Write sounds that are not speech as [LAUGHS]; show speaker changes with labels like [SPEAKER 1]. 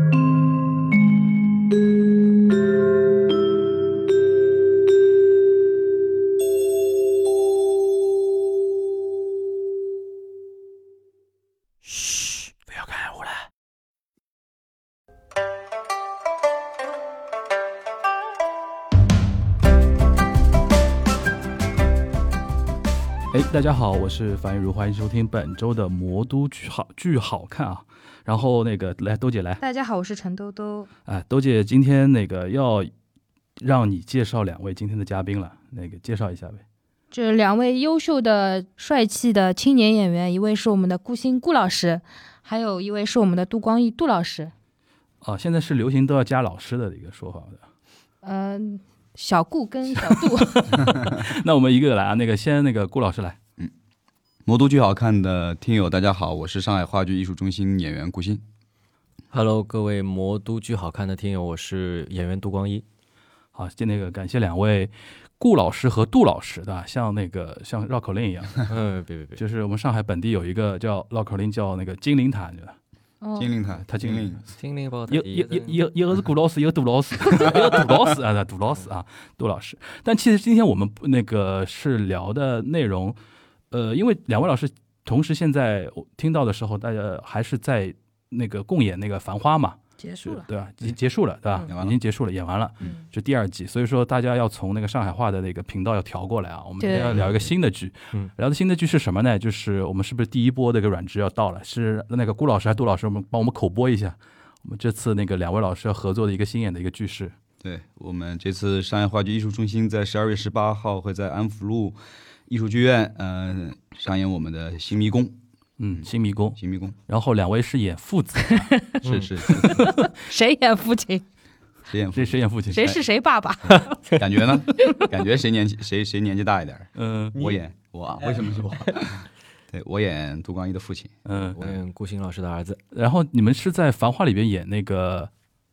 [SPEAKER 1] 嘘，不要看我了。哎，大家好，我是樊玉茹，欢迎收听本周的《魔都剧好剧好看》啊。然后那个来，豆姐来，
[SPEAKER 2] 大家好，我是陈兜兜。
[SPEAKER 1] 哎，豆姐今天那个要让你介绍两位今天的嘉宾了，那个介绍一下呗。
[SPEAKER 2] 这两位优秀的、帅气的青年演员，一位是我们的顾欣顾老师，还有一位是我们的杜光义杜老师。
[SPEAKER 1] 啊，现在是流行都要加老师的一个说法的。 [LAUGHS]
[SPEAKER 2] 嗯、小顾跟小 [LAUGHS] 杜，
[SPEAKER 1] 那我们一个一个来啊，那个先那个顾老师来。
[SPEAKER 3] 魔都剧好看的听友，大家好，我是上海话剧艺术中心演员顾欣。
[SPEAKER 4] Hello，各位《魔都剧好看》的听友，我是演员杜光 [LAUGHS] 一。
[SPEAKER 1] 好，就那个感谢两位顾老师和杜老师，对吧？像那个像绕口令一样， [LAUGHS]
[SPEAKER 4] 嗯，别别别，
[SPEAKER 1] 就是我们上海本地有一个叫绕口令，叫那个金陵塔，你知道吧？
[SPEAKER 2] 哦，
[SPEAKER 3] 灵塔
[SPEAKER 1] 他精灵，
[SPEAKER 4] 精灵宝
[SPEAKER 1] 有有有有有个是顾老师，有杜老师， [LAUGHS] 有杜老师啊，对杜老师啊，杜老师。但其实今天我们不那个是聊的内容，呃，因为两位老师同时现在我听到的时候，大家还是在那个共演那个《繁花》嘛，
[SPEAKER 2] 结束了。
[SPEAKER 1] 对吧？已经结束了，对吧
[SPEAKER 2] 嗯
[SPEAKER 3] 演？完
[SPEAKER 1] 已
[SPEAKER 3] 了
[SPEAKER 1] 经结束了，演完了。
[SPEAKER 2] 嗯，
[SPEAKER 1] 就第二季，所以说大家要从那个上海话的那个频道要调过来啊。我们今天
[SPEAKER 2] 对
[SPEAKER 1] 要聊一个新的剧
[SPEAKER 4] 嗯，
[SPEAKER 1] 聊的新的剧是什么呢？就是我们是不是第一波的一个软职要到了？是那个顾老师还是杜老师，我们帮我们口播一下。我们这次那个两位老师要合作的一个新演的一个剧是，
[SPEAKER 3] 对我们这次上海话剧艺术中心在十二月十八号会在安福路艺术剧院，嗯、上演我们的《新迷宫》。
[SPEAKER 1] 嗯，新迷宫。
[SPEAKER 3] 新迷宫
[SPEAKER 1] 然后两位是演父子，
[SPEAKER 3] 是是，
[SPEAKER 2] 谁演父亲？
[SPEAKER 3] 谁演？
[SPEAKER 1] [LAUGHS] 谁谁演父亲？哎
[SPEAKER 2] 谁是谁爸爸？
[SPEAKER 1] 嗯
[SPEAKER 3] 感觉呢？感觉谁年纪 [LAUGHS] 谁谁年纪大一点儿？
[SPEAKER 1] 嗯
[SPEAKER 3] 我演我啊？为什么是我？对我演杜光一的父亲。
[SPEAKER 1] 嗯。
[SPEAKER 4] 我演顾欣老师的儿子。
[SPEAKER 1] 然后你们是在《繁花》里边演那个，